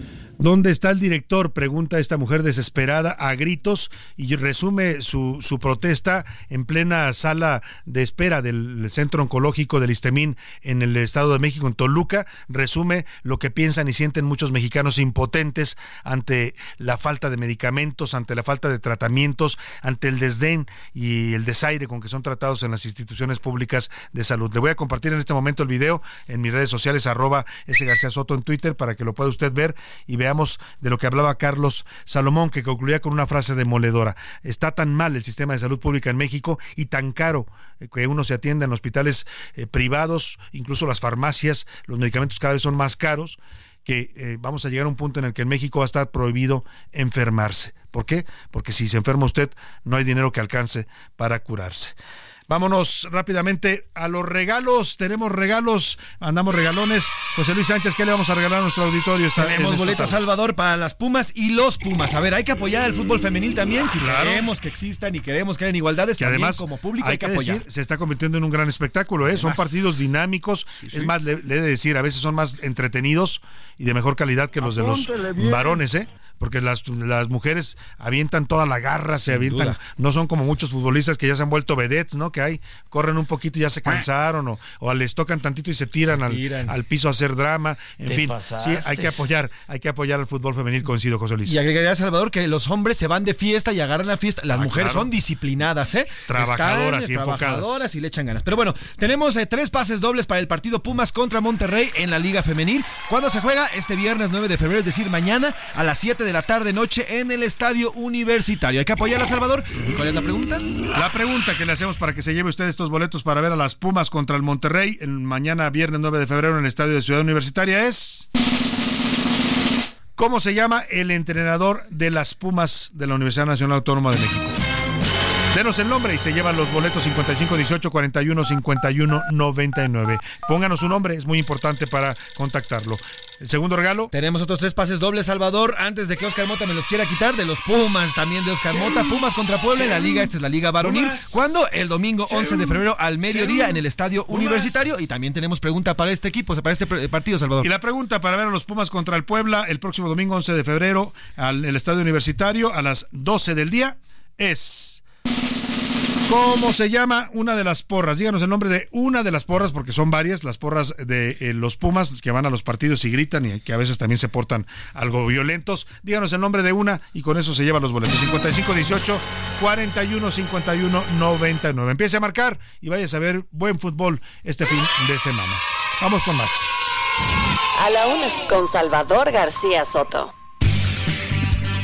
¿Dónde está el director? Pregunta esta mujer desesperada a gritos y resume su, su protesta en plena sala de espera del Centro Oncológico del Istemín en el Estado de México, en Toluca. Resume lo que piensan y sienten muchos mexicanos impotentes ante la falta de medicamentos, ante la falta de tratamientos, ante el desdén y el desaire con que son tratados en las instituciones públicas de salud. Le voy a compartir en este momento el video en mis redes sociales, arroba ese García Soto en Twitter, para que lo pueda usted ver y veamos de lo que hablaba Carlos Salomón, que concluía con una frase demoledora. Está tan mal el sistema de salud pública en México y tan caro eh, que uno se atienda en hospitales eh, privados, incluso las farmacias, los medicamentos cada vez son más caros que eh, vamos a llegar a un punto en el que en México va a estar prohibido enfermarse. ¿Por qué? Porque si se enferma usted, no hay dinero que alcance para curarse. Vámonos rápidamente a los regalos. Tenemos regalos, andamos regalones. José Luis Sánchez, ¿qué le vamos a regalar a nuestro auditorio? Esta, Tenemos boletos Salvador para las Pumas y los Pumas. A ver, hay que apoyar al fútbol femenil también. Si queremos que existan y queremos que hayan igualdades, que también además como público hay, hay, que, que apoyar. decir, se está convirtiendo en un gran espectáculo, ¿eh? Son partidos dinámicos, es más, le, le he de decir, a veces son más entretenidos y de mejor calidad que los de los bien. varones, ¿eh? Porque las, las mujeres avientan toda la garra, se avientan, duda. no son como muchos futbolistas que ya se han vuelto vedettes, ¿no? Que hay, corren un poquito y ya se cansaron, o, o les tocan tantito y se tiran, al, tiran. al piso a hacer drama, en Te fin, sí, hay que apoyar, hay que apoyar al fútbol femenil, coincido, José Luis. Y agregaría Salvador que los hombres se van de fiesta y agarran la fiesta. Las Ah, mujeres claro. son disciplinadas, ¿eh? Trabajadoras Están, y enfocadas. trabajadoras y le echan ganas. Pero bueno, tenemos eh, tres pases dobles para el partido Pumas contra Monterrey en la Liga Femenil. ¿Cuándo se juega? Este viernes 9 de febrero, es decir, mañana a las 7 de la tarde noche en el Estadio Universitario. Hay que apoyar a Salvador. ¿Y cuál es la pregunta? La pregunta que le hacemos para que se lleve usted estos boletos para ver a las Pumas contra el Monterrey el mañana viernes 9 de febrero en el Estadio de Ciudad Universitaria es ¿Cómo se llama el entrenador de las Pumas de la Universidad Nacional Autónoma de México? Denos el nombre y se llevan los boletos 55 18 41 51 99. Pónganos su nombre, es muy importante para contactarlo. El segundo regalo. Tenemos otros tres pases dobles, Salvador. Antes de que Oscar Mota me los quiera quitar, de los Pumas también de Oscar Mota. Pumas contra Puebla en la liga. Esta es la liga varonil. ¿Cuándo? El domingo 11 de febrero al mediodía en el estadio universitario. Y también tenemos pregunta para este equipo, para este partido, Salvador. Y la pregunta para ver a los Pumas contra el Puebla el próximo domingo 11 de febrero al el Estadio Universitario a las 12 del día es ¿Cómo se llama una de las porras? Díganos el nombre de una de las porras, porque son varias, las porras de eh, los Pumas que van a los partidos y gritan y que a veces también se portan algo violentos. Díganos el nombre de una y con eso se llevan los boletos. 55 18 41 51 99. Empiece a marcar y vayas a ver buen fútbol este fin de semana. Vamos con más. A la una, con Salvador García Soto.